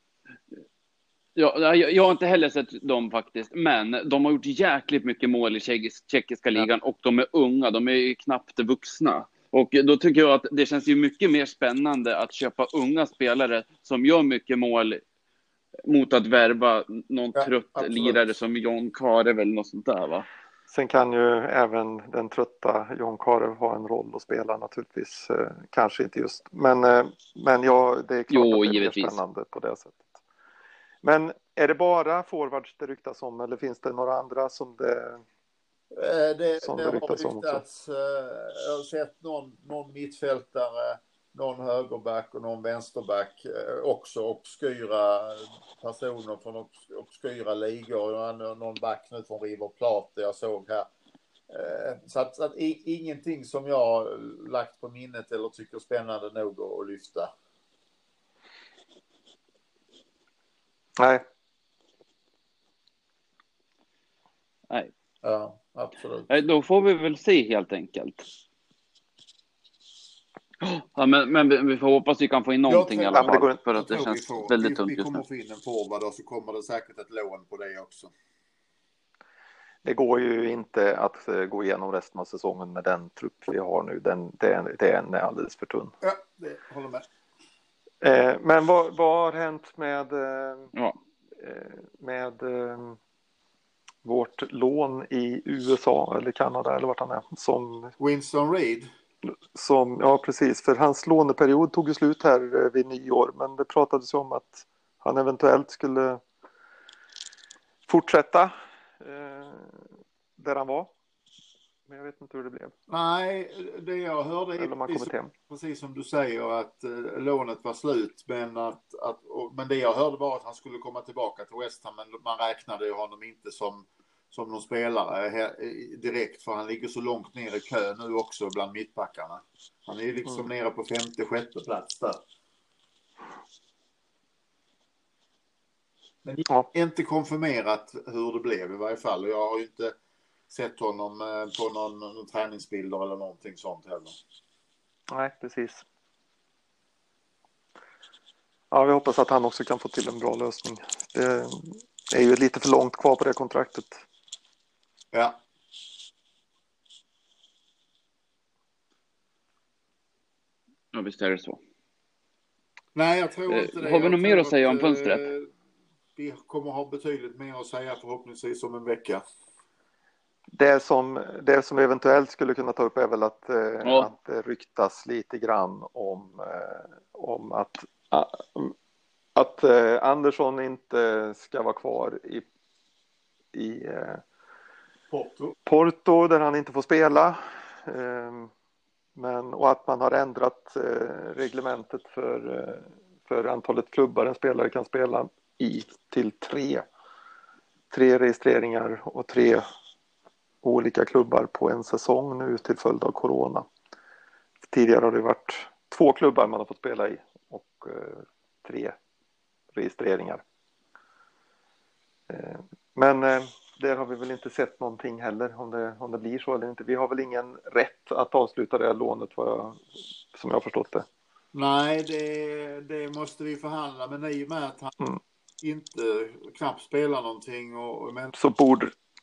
Ja, jag, jag har inte heller sett dem faktiskt, men de har gjort jäkligt mycket mål i tjeckisk, tjeckiska ligan och de är unga, de är ju knappt vuxna. Och då tycker jag att det känns ju mycket mer spännande att köpa unga spelare som gör mycket mål mot att värva någon Ja, trött absolut. lirare som John Karev eller något sånt där va? Sen kan ju även den trötta John Karev ha en roll att spela naturligtvis. Eh, kanske inte just, men, eh, men ja, det är klart Jo, att det är givetvis. spännande på det sättet. Men är det bara forwards det ryktas om eller finns det några andra som det... Eh, Det, Som det det har ryktas om också. ryktats, jag har sett någon, någon mittfältare, någon högerback och någon vänsterback, eh, också obskyra personer från obs- obskyra ligor. Någon back nu från River Plate jag såg här. Eh, Så att, så att ingenting som jag lagt på minnet eller tycker spännande nog att, lyfta. Nej, Nej. Ja, absolut. Då får vi väl se helt enkelt. Ja, men, men vi- vi får hoppas vi kan få in någonting i tror- alla Ja, men det fall, går- för att det känns vi får- väldigt vi, tunt Vi just kommer nu. få in en forward och så kommer det säkert ett lån på det också. det går ju inte att eh, gå igenom resten av säsongen med den trupp vi har nu. Den, den, den är alldeles för tunn. Ja, det håller med. Eh, men vad, vad har hänt med, eh, Ja. eh, med eh, vårt lån i USA eller Kanada eller vart han är? Som, Winston Reed. Som, ja precis, för hans låneperiod tog ju slut här eh, vid nyår, men det pratades ju om att han eventuellt skulle fortsätta eh, där han var. Men jag vet inte hur det blev, Nej, det jag hörde är hem. precis som du säger att eh, lånet var slut. Men, att, att, och, men det jag hörde var att han skulle komma tillbaka till West Ham. Men man räknade ju honom inte som, som någon spelare här, i- direkt. För han ligger så långt ner i kö nu också bland mittbackarna. Han är liksom Mm. nere på femte, sjätte plats där. Men Ja. inte konfirmerat hur det blev i varje fall. Jag har ju inte sett honom eh, på någon, någon träningsbilder eller någonting sånt heller. Nej, precis. Ja, vi hoppas att han också kan få till en bra lösning. Det är ju lite för långt kvar på det kontraktet. Ja. ja, visst är det så. Nej, jag tror Eh, inte det. har vi något mer att säga om eh, fönstret? Vi kommer ha betydligt mer att säga förhoppningsvis om en vecka. Det som, det som vi eventuellt skulle kunna ta upp är väl att, eh, Ja. att det ryktas lite grann om, om att, att Andersson inte ska vara kvar i, i Porto. Porto där han inte får spela. Ehm, men, och att man har ändrat eh, reglementet för, eh, för antalet klubbar en spelare kan spela i till tre. Tre registreringar och tre olika klubbar på en säsong nu till följd av corona. Tidigare har det varit två klubbar man har fått spela i och eh, tre registreringar. Ehm, men där har vi väl inte sett någonting heller om det, om det blir så eller inte. Vi har väl ingen rätt att avsluta det här lånet jag, som jag har förstått det. Nej, det, det måste vi förhandla. Men i och med att han Mm. inte knappt spelar någonting och, men, Så borde,